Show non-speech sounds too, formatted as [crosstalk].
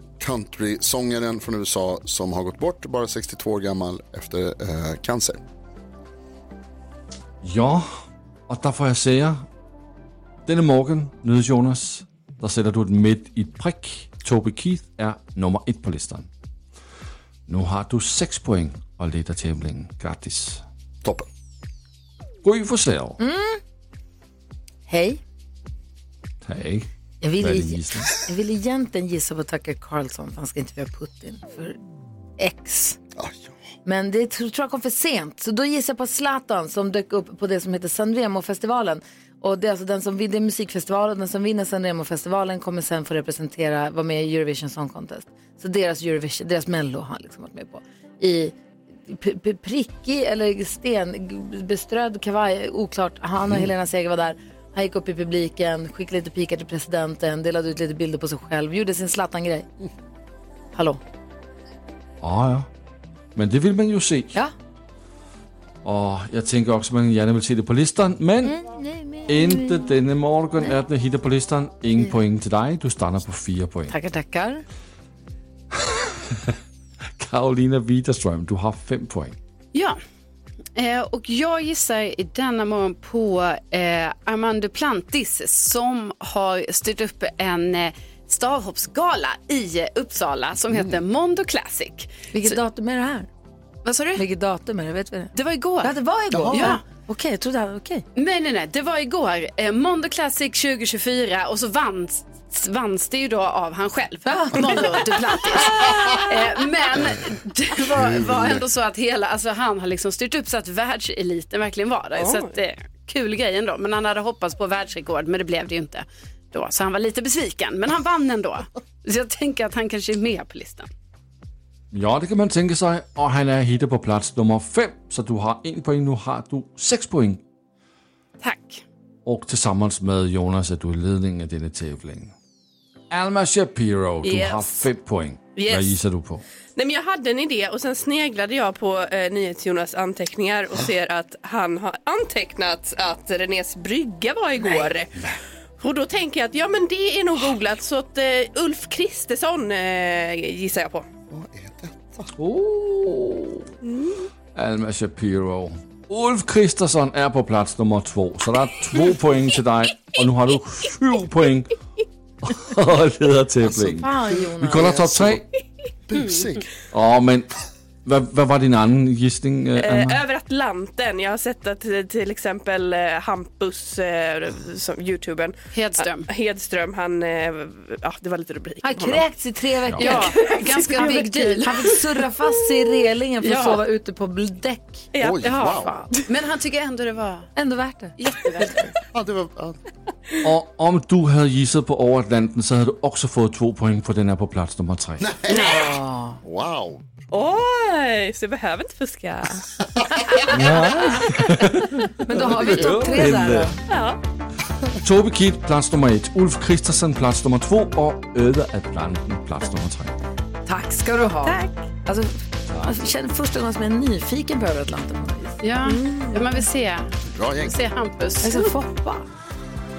Country-sångaren från USA som har gått bort, bara 62 år gammal, efter eh, cancer. Ja, och där får jag säga. Denna morgon, nyhets Jonas, där sätter du ett mitt i ett prick. Toby Keith är nummer ett på listan. Nu har du sex poäng och leder tävlingen. Grattis! Toppen. Gry Forssell. Mm. Hej. Hej. Jag Vad är din ville, gissning? jag ville egentligen gissa på Tucker Carlson för han ska intervjua Putin för X. Ah, Mm. ja. Men det tror tror jag kom för sent. Så då gissar jag på Zlatan som dök upp på det som heter Sanremo-festivalen. Och det är alltså den som vinner musikfestivalen och den som vinner Sanremo-festivalen kommer sen få representera, vara med i Eurovision Song Contest. Så deras Eurovision, deras Mello har han liksom varit med på. I p- p- prickig eller stenbeströdd kavaj, oklart. Han och Helena Seger var där. Han gick upp i publiken, skickade lite pikar till presidenten, delade ut lite bilder på sig själv, gjorde sin Zlatan-grej. Hallå? Ja, ja. Men det vill man ju se. Ja? Och jag tänker också att man gärna vill se det på listan. Men Mm, Nej, men... inte denna morgon är den hittar på listan. Ingen poäng till dig. Du stannar på fyra poäng. Tackar, tackar. Karolina Widerström, du har fem poäng. Ja. Eh, och jag gissar i denna morgon på eh, Armando Plantis som har styrt upp en eh, stavhoppsgala i eh, Uppsala som heter Mm. Mondo Classic. Vilket datum är det här? Vad sa du? Vilket datum är det? Vet vi det? Det var igår. Ja, det var igår. Jaha. Ja. Okej, jag trodde han... Okej. Nej, nej, nej. Det var igår. Eh, Mondo Classic 2024 och så vanns, vanns det ju då av han själv. Mondo [laughs] Duplantis. eh, men det var, var ändå så att hela, alltså han har liksom styrt upp så att världseliten verkligen var där. Så att, eh, kul grej ändå. Men han hade hoppats på världsrekord, men det blev det ju inte. Då, så han var lite besviken, men han vann ändå. Så jag tänker att han kanske är med på listan. Ja, det kan man tänka sig. Och han är hittet på plats nummer fem. Så du har en poäng. Nu har du sex poäng. Tack. Och tillsammans med Jonas är du i ledning av denna tävling. Alma Shapiro, du Yes. har fem poäng. Yes. Vad gissar du på? Nej, men jag hade en idé och sen sneglade jag på eh, NyhetsJonas anteckningar och ser att han har antecknat att Renés brygga var igår. Och då tänker jag att ja, men det är nog googlat så att eh, Ulf Kristersson eh, gissar jag på. Vad är det? Oh. Alma Shapiro. Ulf Kristersson är på plats nummer två. Så det är två poäng till dig. Och nu har du sju [laughs] poäng. Och leder tävlingen. Fan, Vi Jonas. kollar topp tre. Busig. Ja, men vad, vad var din annan gissning, eh, Alma? Mm. Eh, över Atlanten. Jag har sett att eh, till exempel eh, Hampus, eh, som youtubern Hedström. Ah, Hedström, han, eh, ja det var lite rubrik. Han på honom. kräkts i tre veckor. Ja, [laughs] ganska Han big fick, deal. han fick surra fast sig i relingen för att Ja. sova ute på bl- däck. Ja, Oj, ja, wow. fan. Men han tycker ändå det var Ändå värt det. jättevärt. Ja, det var, ja. Och om du hade gissat på Over Atlanten så hade du också fått två poäng för den är på plats nummer tre. Wow. Oj, så jag behöver inte fuska. Men då har vi topp tre där. då. Toby Kitt, plats nummer ett. Ulf Kristersson, plats nummer två. Och Öde Atlanten, plats nummer tre. Tack ska du ha. Tack. Alltså, jag känner första gången som jag är nyfiken på Över Atlanten. på något vis. Ja, ja man vill se, Bra gäng. se Hampus. Jag är som Foppa.